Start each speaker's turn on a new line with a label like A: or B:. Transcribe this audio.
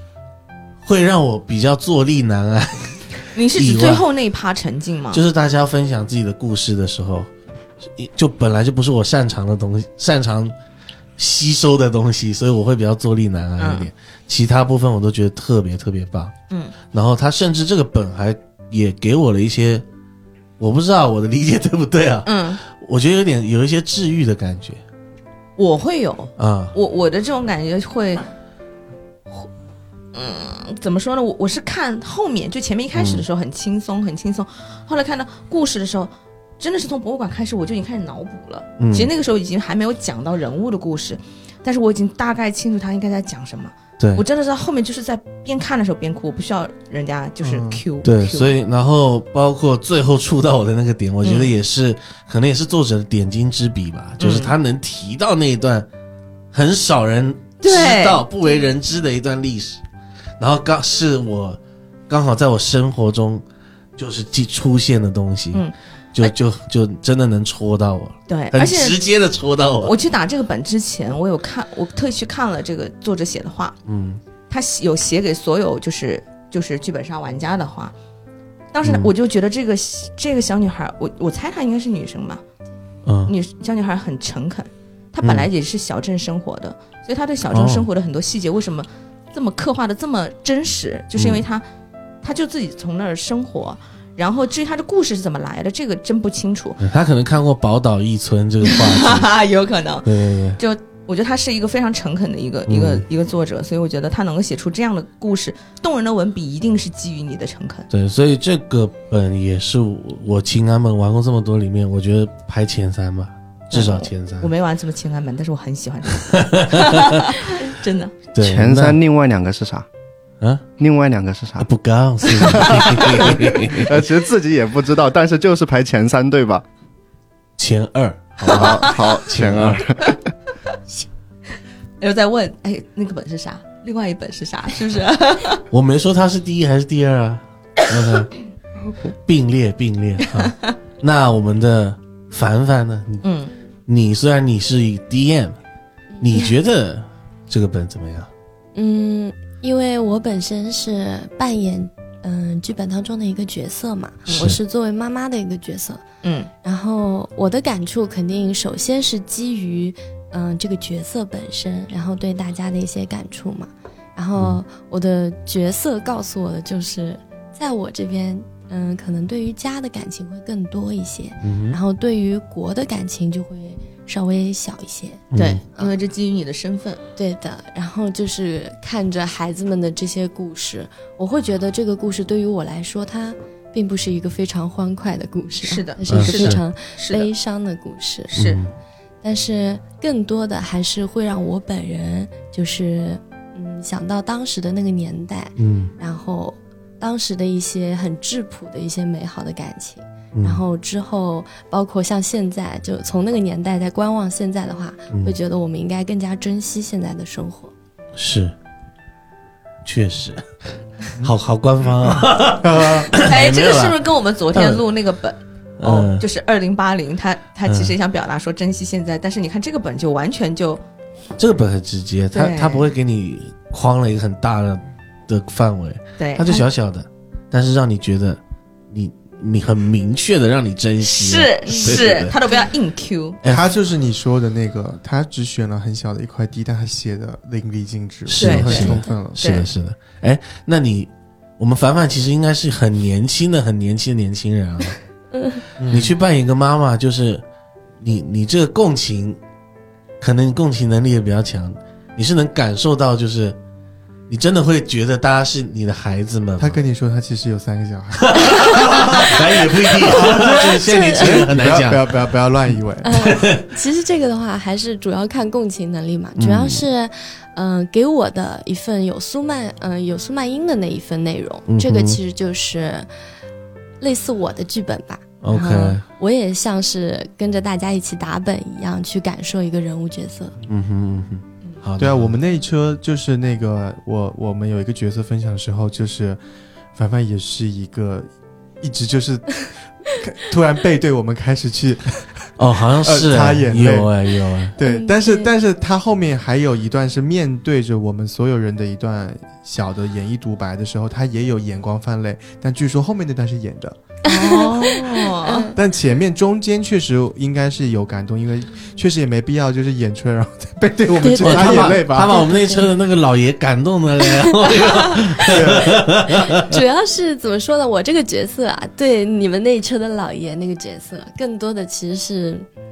A: 会让我比较坐立难安，
B: 你是指最后那一趴沉浸吗？
A: 就是大家分享自己的故事的时候，就本来就不是我擅长的东西，擅长吸收的东西，所以我会比较坐立难安一点。其他部分我都觉得特别特别棒。
B: 嗯
A: 然后他甚至这个本还也给我了一些，我不知道我的理解对不对啊？
B: 嗯，
A: 我觉得有点有一些治愈的感觉
B: 我会有，
A: 啊，
B: 我我的这种感觉会，会嗯，怎么说呢？我我是看后面，就前面一开始的时候很轻松，很轻松，后来看到故事的时候，真的是从博物馆开始，我就已经开始脑补了。
A: 嗯
B: 其实那个时候已经还没有讲到人物的故事，但是我已经大概清楚他应该在讲什么。
A: 对
B: 我真的是后面就是在边看的时候边哭，我不需要人家就是
C: 嗯
B: Q、
A: 对，
B: Q
A: 所以然后包括最后触到我的那个点，我觉
B: 嗯
A: 得也是、可能也是作者的点睛之笔吧，就是他能提到那一段很少人知道、不为人知的一段历史，然后刚是我刚好在我生活中就是既出现的东西，
B: 嗯
A: 就就就真的能戳到我了。
B: 对，
A: 很
B: 而且
A: 直接的戳到我。
B: 我去打这个本之前，我有看，我特意去看了这个作者写的话，
A: 嗯
B: 他写有写给所有就是就是剧本杀玩家的话。当
A: 嗯
B: 时我就觉得这个、这个小女孩，我我猜她应该是女生吧，
A: 嗯
B: 女小女孩很诚恳，她本来也是小镇生活的，所以她对小镇
A: 哦
B: 生活的很多细节为什么这么刻画的这么真实，就是
A: 嗯
B: 因为她，她就自己从那儿生活。然后至于她的故事是怎么来的，这个真不清楚，
A: 他可能看过《宝岛一村》这个话剧。
B: 有可能。
A: 对对对，
B: 我觉得她是一个非常诚恳的一个、
A: 嗯
B: 一个一个作者，所以我觉得她能够写出这样的故事，动人的文笔一定是基于你的诚恳。
A: 对，所以这个本也是我我情感本玩过这么多里面，我觉得排前三吧，至少前三
B: 我。没玩这么情感本，但是我很喜欢这个， 真的。
A: 对，
D: 前 三另外两个是啥？
A: 那啊，
D: 另外两个是啥
A: 啊？不告诉你，
D: 呃，其实自己也不知道，但是就是排前三对吧？
A: 前二。
D: 好好，前二。
B: 然后再问，哎，那个本是啥？另外一本是啥？是不 是？
A: 我没说他是第一还是第二啊，OK 并列并列啊。那我们的凡凡呢？你
B: 嗯，
A: 你虽然你是一 DM，你觉得这个本怎么样？
E: 嗯，因为我本身是扮演嗯剧本当中的一个角色嘛，
A: 是
E: 我是作为妈妈的一个角色，
B: 嗯
E: 然后我的感触肯定首先是基于嗯、这个角色本身，然后对大家的一些感触嘛。然后我的角色告诉我的就是，在我这边，嗯，可能对于家的感情会更多一些，
B: 嗯
E: 然后对于国的感情就会稍微小一些。
A: 嗯
B: 对，因为这基于你的身份，
E: 对的，然后就是看着孩子们的这些故事，我会觉得这个故事对于我来说，它并不是一个非常欢快的故事啊，
B: 是的
E: 它是一个非
B: 嗯是的
E: 常
B: 是的
E: 悲伤的故事。
B: 是
A: 嗯
E: 但是更多的还是会让我本人就是嗯想到当时的那个年代，
A: 嗯，
E: 然后当时的一些很质朴的一些美好的感情，
A: 嗯
E: 然后之后包括像现在，就从那个年代再观望现在的话，会觉得我们应该更加珍惜现在的生活。
A: 是，确实， 好好官方啊。
B: 哎，这
A: 没有
B: 个
A: 啦
B: 是不是跟我们昨天录那个本？ 哦
A: 嗯，，
B: 就是二零八零，他他其实
A: 嗯
B: 也想表达说珍惜现在，但是你看这个本就完全就
A: 这个本很直接，他
B: 对
A: 他不会给你框了一个很大的的范围，
B: 对，
A: 他就小小的，但是让你觉得你你很明确的让你珍惜。啊
B: 是
A: 对对
B: 是
A: 对，
B: 他都不要硬 Q，
C: 他就是你说的那个，他只选了很小的一块地，但他写的淋漓尽致，
A: 是
C: 我觉得
B: 对
C: 很充分了。
A: 是的，
B: 对
A: 是的。哎，那你我们凡凡其实应该是很年轻的、很年轻的年轻人啊。
C: 嗯
A: 你去扮演一个妈妈，就是你你这个共情，可能你共情能力也比较强，你是能感受到，就是你真的会觉得大家是你的孩子们吗。
C: 他跟你说他其实有三个小孩，
A: 咱也不一定，就是现在年轻 人很
C: 不
A: 难
C: 要不
A: 讲。
C: 要不要不要乱以 为。
E: 呃，其实这个的话还是主要看共情能力嘛，主要是，嗯、给我的一份有苏曼，嗯、有苏曼英的那一份内容，
A: 嗯哼
E: 这个其实就是类似我的剧本吧。
A: OK，
E: 然
C: 嗯
E: 后我也像是跟着大家一起打本一样，去感受一个人物角色。
A: 嗯哼嗯哼，好的。
C: 对啊，我们那一车就是那个我我们有一个角色分享的时候，就是凡凡也是一个一直就是 突然背对我们开始去
A: 哦，好像是
C: 呃
A: 哎
C: 擦眼泪
A: 有哎有哎，
C: 对，
E: 嗯
C: 但是
E: 对
C: 但是他后面还有一段是面对着我们所有人的一段小的演绎独白的时候，他也有眼光泛泪，但据说后面那段是演的，
B: 哦，
E: 嗯
C: 但前面中间确实应该是有感动，因为确实也没必要就是演出来然后再背对我们
E: 对
C: 去
E: 对
C: 擦眼泪
A: 他把他
C: 吧。
A: 把我们那车的那个老爷感动的嘞， 哎呦
E: 主要是怎么说呢？我这个角色啊，对你们那一车的老爷那个角色，更多的其实是